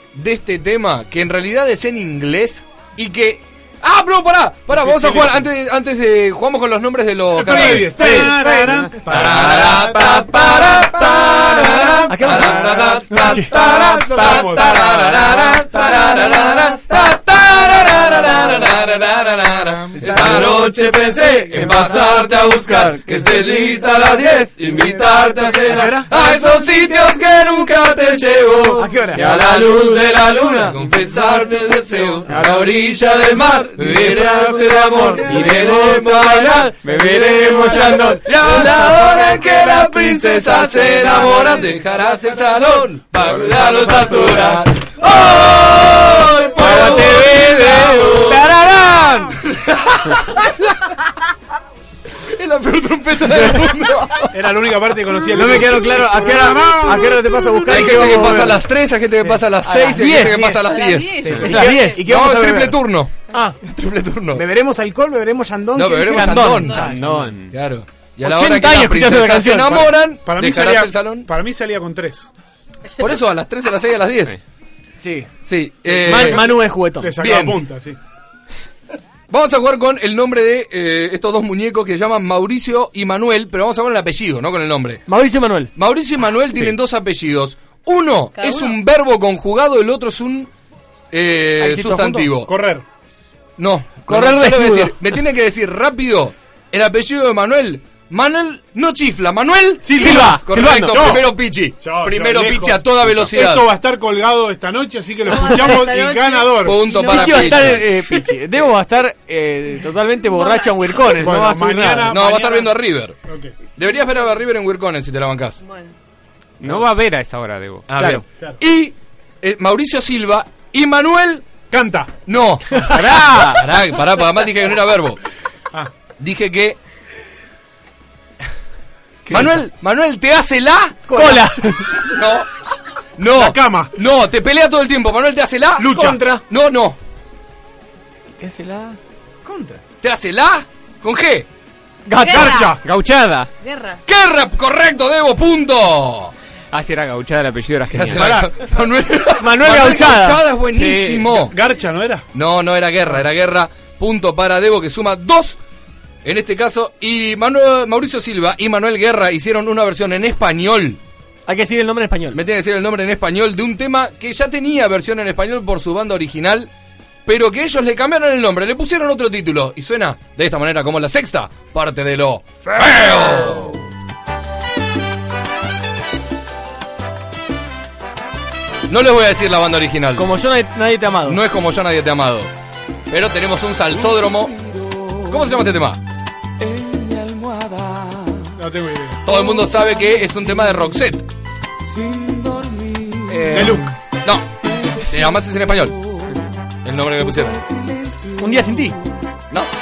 de este tema, que en realidad es en inglés y que. ¡Ah, pero pará! Pará, vamos a jugar antes de, antes de. Jugamos con los nombres de los cantantes. Esta noche pensé en pasarte a buscar, que estés lista a las 10, invitarte a cenar a esos sitios que nunca te llevo. Y a la luz de la luna, confesarte el deseo, a la orilla del mar, beberás el amor, iremos a bailar, beberemos chandol. Y a la hora en que la princesa se enamora, dejarás el salón para hablar los azuras. ¡Hoy para TV de ¡Tararán! Es la peor trompeta del mundo. Era la única parte que conocía. No me quedaron claro a qué hora, a qué hora te pasa a buscar. Hay y qué gente que vamos a pasa a ver. las 3, hay gente que pasa a las A 6, hay las gente 10. que pasa a las A las 10. 10. Sí. A las 10. ¿Y qué ¿Y qué no, vamos a triple beber? turno. Ah, triple turno. ¿Beberemos alcohol? ¿Beberemos yandón? No, ¿Qué beberemos dijiste? Andón. Andón. Claro. Y a la hora 80 que las años escuchando la princesas se canción. enamoran, Para mí, dejarás salía, el salón. para mí salía con tres. Por eso, a las 3, a las 6, a las 10. Sí. Sí. eh, Man- Manu es juguetón. Le sacaba Bien. punta, sí. Vamos a jugar con el nombre de eh, estos dos muñecos que se llaman Mauricio y Manuel, pero vamos a jugar el apellido, no con el nombre. Mauricio y Manuel. Mauricio y Manuel tienen dos apellidos. Uno Cada es uno. un verbo conjugado, el otro es un eh, Ahí sí, todo sustantivo. junto. Correr. No, Correr no, no, yo le voy a desnudo. decir, me tiene que decir rápido el apellido de Manuel. Manuel no chifla, Manuel Silva, Correcto, silbando. Yo. primero Pichi. Yo, primero yo, lejos. Pichi a toda velocidad. Esto va a estar colgado esta noche, así que lo escuchamos Esta y noche. ganador. Punto para Pichi va a estar, Pichi. eh, Pichi. Debo va a estar eh, totalmente borracha en Huircones. Bueno, no va a subir mañana- nada. No, va a estar viendo a River. Deberías ver a River en Wircones si te la bancás. No va a ver a esa hora, Debo. Ah, bien. Y eh, Mauricio Silva y Manuel. Canta. No. Pará. Pará, pará, porque además dije que no era verbo. Ah. Dije que. Manuel, Manuel, ¿te hace la? Cola. No. No. La cama. No, te pelea todo el tiempo. Manuel, ¿te hace la? Lucha. Contra. No, no. ¿Qué hace la? ¿Te hace la? Con G. Garcha. Guerra. Gauchada. Guerra. ¡Qué rap correcto, Debo! ¡Punto! Ah, si era gauchada el apellido, era genial. Pará. Manuel, Manuel Gauchada. es buenísimo. Sí. Garcha, ¿no era? No, no era guerra, era guerra. Punto para Debo que suma dos. En este caso, y Manuel, Mauricio Silva y Manuel Guerra hicieron una versión en español. Hay que decir el nombre en español. Me tiene que decir el nombre en español de un tema que ya tenía versión en español por su banda original, pero que ellos le cambiaron el nombre, le pusieron otro título y suena de esta manera como la sexta parte de lo feo. No les voy a decir la banda original. Como yo nadie, nadie te ha amado. No es como yo nadie te ha amado. Pero tenemos un salsódromo. ¿Cómo se llama este tema? No tengo idea. Todo el mundo sabe que es un tema de Roxette. Eh, No. Eh, Además es en español. El nombre que le pusieron. Un día sin ti. No.